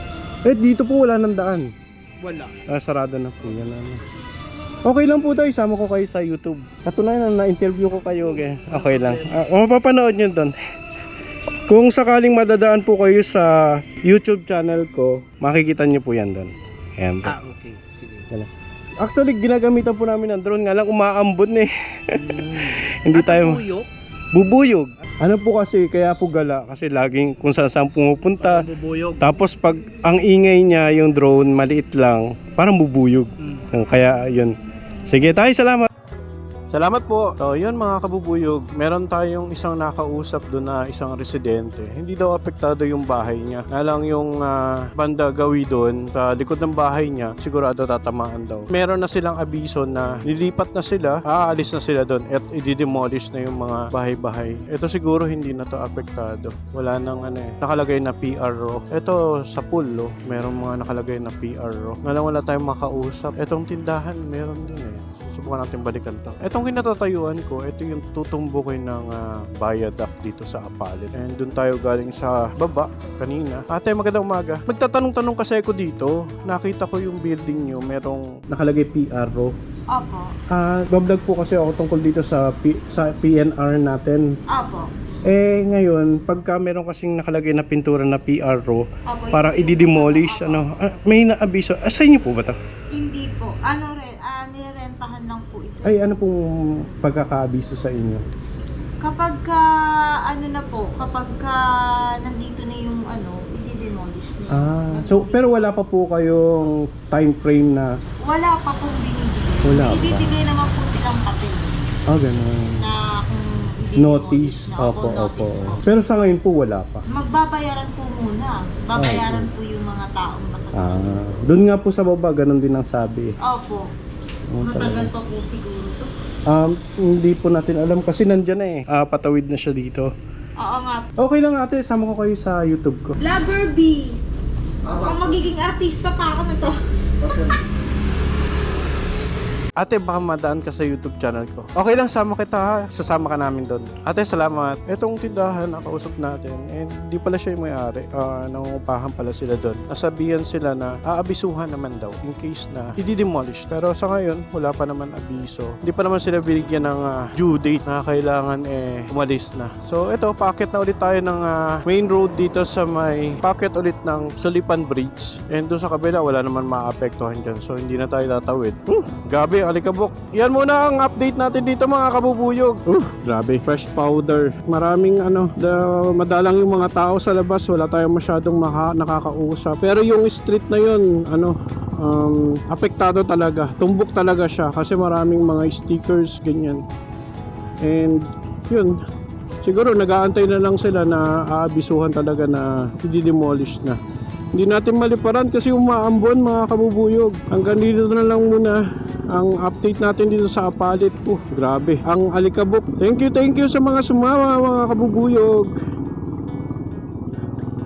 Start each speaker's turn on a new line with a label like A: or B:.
A: eh dito po wala ng daan
B: Wala.
A: Ah, sarado na po yan. Ano. Okay lang po tayo, isama ko kayo sa YouTube. Katunayan na na-interview ko kayo. Okay, okay lang. Ah, kung mapapanood nyo doon. Kung sakaling madadaan po kayo sa YouTube channel ko, makikita nyo po yan doon. Ayan po.
B: Ah, okay. Sige.
A: Actually, ginagamitan po namin ng drone. Nga lang, umaambon eh.
B: Hmm.
A: Hindi
B: At
A: tayo
B: ang buyok,
A: bubuyog. Ano po kasi, kaya po gala. Kasi laging kung saan saan pumupunta.
B: bubuyog.
A: Tapos pag ang ingay niya, yung drone, maliit lang, parang bubuyog.
B: Hmm.
A: Kaya yun. Sige tayo, salamat. Salamat po. So, yun mga kabubuyog, meron tayong isang nakausap doon na isang residente. Hindi daw apektado yung bahay niya. Na lang yung ah, banda gawi doon sa likod ng bahay niya, sigurado tatamaan daw. Meron na silang abiso na lilipat na sila, aalis na sila doon at i-demolish na yung mga bahay-bahay. Ito siguro hindi na to apektado. Wala nang ano eh, nakalagay na PRO. Ito sa pool, oh, meron mga nakalagay na PRO. Ngayon wala tayong makausap. Etong tindahan, meron din eh. Susubukan natin balikan to. Etong kinatatayuan ko, ito yung tutumbukin ng ah, viaduct dito sa Apalit. And doon tayo galing sa baba kanina. Ate, magandang umaga. Magtatanong-tanong kasi ako dito. Nakita ko yung building nyo, merong nakalagay PRO.
C: Opo.
A: Ah, bablog po kasi ako tungkol dito sa P- sa PNR natin.
C: Opo.
A: Eh ngayon, pagka meron kasing nakalagay na pintura na PRO, parang i-demolish ano, ah, may naabiso. Ah, sa inyo po ba 'to?
C: Hindi po. Ano rin, ah, nirentahan lang po ito.
A: Ay, ano pong pagkakaabiso sa inyo?
C: Kapag ka, ano na po, kapag ka nandito na yung ano, i-demolish na.
A: Ah, so pero wala pa po kayong time frame na
C: Wala pa pong binibigay.
A: Wala pa.
C: Ibibigay naman po silang papel
A: ah ganun.
C: na kung
A: Notice.
C: na.
A: Opo, opo.
C: notice po.
A: Pero sa ngayon po wala pa.
C: Magbabayaran po muna. Babayaran po yung mga taong nakatulong.
A: Ah, doon nga po sa baba ganun din ang sabi.
C: Opo.
A: Oh,
C: Matagal
A: talaga.
C: pa po siguro to.
A: Um, hindi po natin alam kasi nandiyan na eh. Ah, patawid na siya dito.
C: Oo nga.
A: Okay lang ate, sama ko kayo sa YouTube ko.
C: Vlogger B. Kung magiging artista pa ako na to.
A: Ate, baka madaan ka sa YouTube channel ko. Okay lang, sama kita ha. Sasama ka namin doon. Ate, salamat. Etong tindahan, nakausap natin. And di pala siya yung may-ari. Ah, nangungupahan pala sila doon. Nasabihan sila na aabisuhan naman daw in case na i-demolish. Pero sa ngayon, wala pa naman abiso. Hindi pa naman sila binigyan ng ah, due date na kailangan eh umalis na. So, eto, packet na ulit tayo ng ah, main road dito sa may packet ulit ng Sulipan Bridge. And doon sa kabila, wala naman maapektuhan dyan. So, hindi na tayo tatawid. Hmm, gabi, alikabok. Yan muna ang update natin dito mga kabubuyog. Uh, grabe. Fresh powder. Maraming ano, da, madalang yung mga tao sa labas. Wala tayong masyadong maka, nakakausap. Pero yung street na yun, ano, um, apektado talaga. Tumbok talaga siya kasi maraming mga stickers, ganyan. And, yun, siguro nag-aantay na lang sila na aabisuhan talaga na i-demolish na. Hindi natin maliparan kasi umaambon mga kabubuyog. Hanggang dito na lang muna ang update natin dito sa Apalit. Uh, grabe. Ang alikabok. Thank you, thank you sa mga sumama mga kabubuyog.